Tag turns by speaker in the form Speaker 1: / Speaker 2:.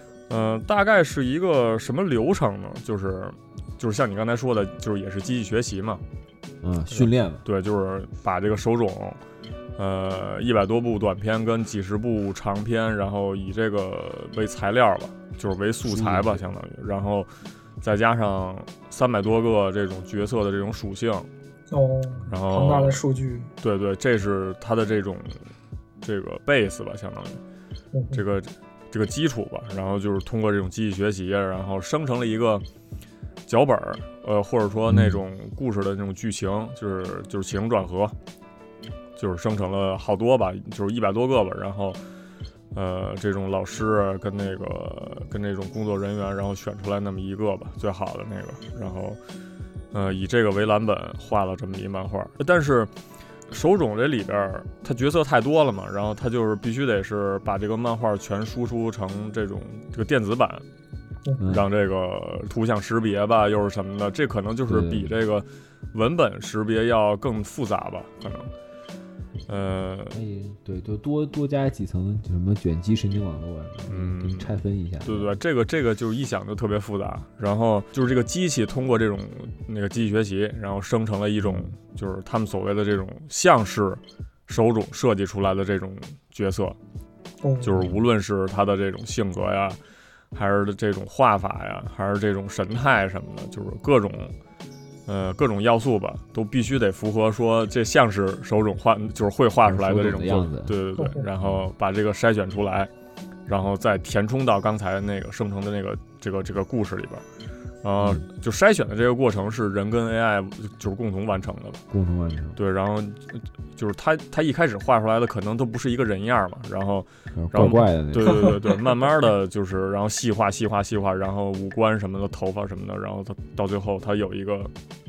Speaker 1: 嗯、大概是一个什么流程呢？就是。就是像你刚才说的，就是也是机器学习嘛，
Speaker 2: 嗯，训练嘛，
Speaker 1: 对，就是把这个手冢，呃，一百多部短片跟几十部长篇，然后以这个为材料吧，就是为素材吧，相当于，然后再加上三百多个这种角色的这种属性，
Speaker 3: 哦，
Speaker 1: 然
Speaker 3: 庞大
Speaker 1: 后
Speaker 3: 的数据，
Speaker 1: 对对，这是它的这种这个 base 吧，相当于
Speaker 3: 嗯
Speaker 1: 这个这个基础吧，然后就是通过这种机器学习，然后生成了一个脚本儿，呃，或者说那种故事的那种剧情，就是就是起承转合，就是生成了好多吧，就是一百多个吧，然后。呃，这种老师跟那个跟那种工作人员，然后选出来那么一个吧，最好的那个，然后，呃，以这个为蓝本画了这么一漫画。但是手冢这里边儿，他角色太多了嘛，然后他就是必须得是把这个漫画全输出成这种这个电子版，
Speaker 2: 嗯
Speaker 1: 让这个图像识别吧，又是什么的，这可能就是比这个文本识别要更复杂吧，可能。呃，
Speaker 2: 可以对，就多多加几层什么卷积神经网络啊，
Speaker 1: 嗯
Speaker 2: 给你拆分一下，
Speaker 1: 对对，对，这个这个就是一想就特别复杂。然后就是这个机器通过这种那个机器学习，然后生成了一种就是他们所谓的这种像是手冢设计出来的这种角色，
Speaker 3: 哦
Speaker 1: 就是无论是他的这种性格呀，还是这种画法呀，还是这种神态什么的，就是各种呃各种要素吧，都必须得符合说这像是手冢画，就是会画出来的这种
Speaker 2: 手冢的样子
Speaker 1: 作品对对对，然后把这个筛选出来，然后再填充到刚才那个生成的那个这个这个故事里边儿。呃，
Speaker 2: 嗯
Speaker 1: 就筛选的这个过程是人跟 AI 就是共同完成的吧？
Speaker 2: 共同完成，
Speaker 1: 对，然后呃就是他他一开始画出来的可能都不是一个人样儿嘛，然后
Speaker 2: 然后怪怪的那
Speaker 1: 对
Speaker 2: 种，
Speaker 1: 对对对，慢慢的就是，然后细化细化细化，然后五官什么的，头发什么的，然后它到最后它有一个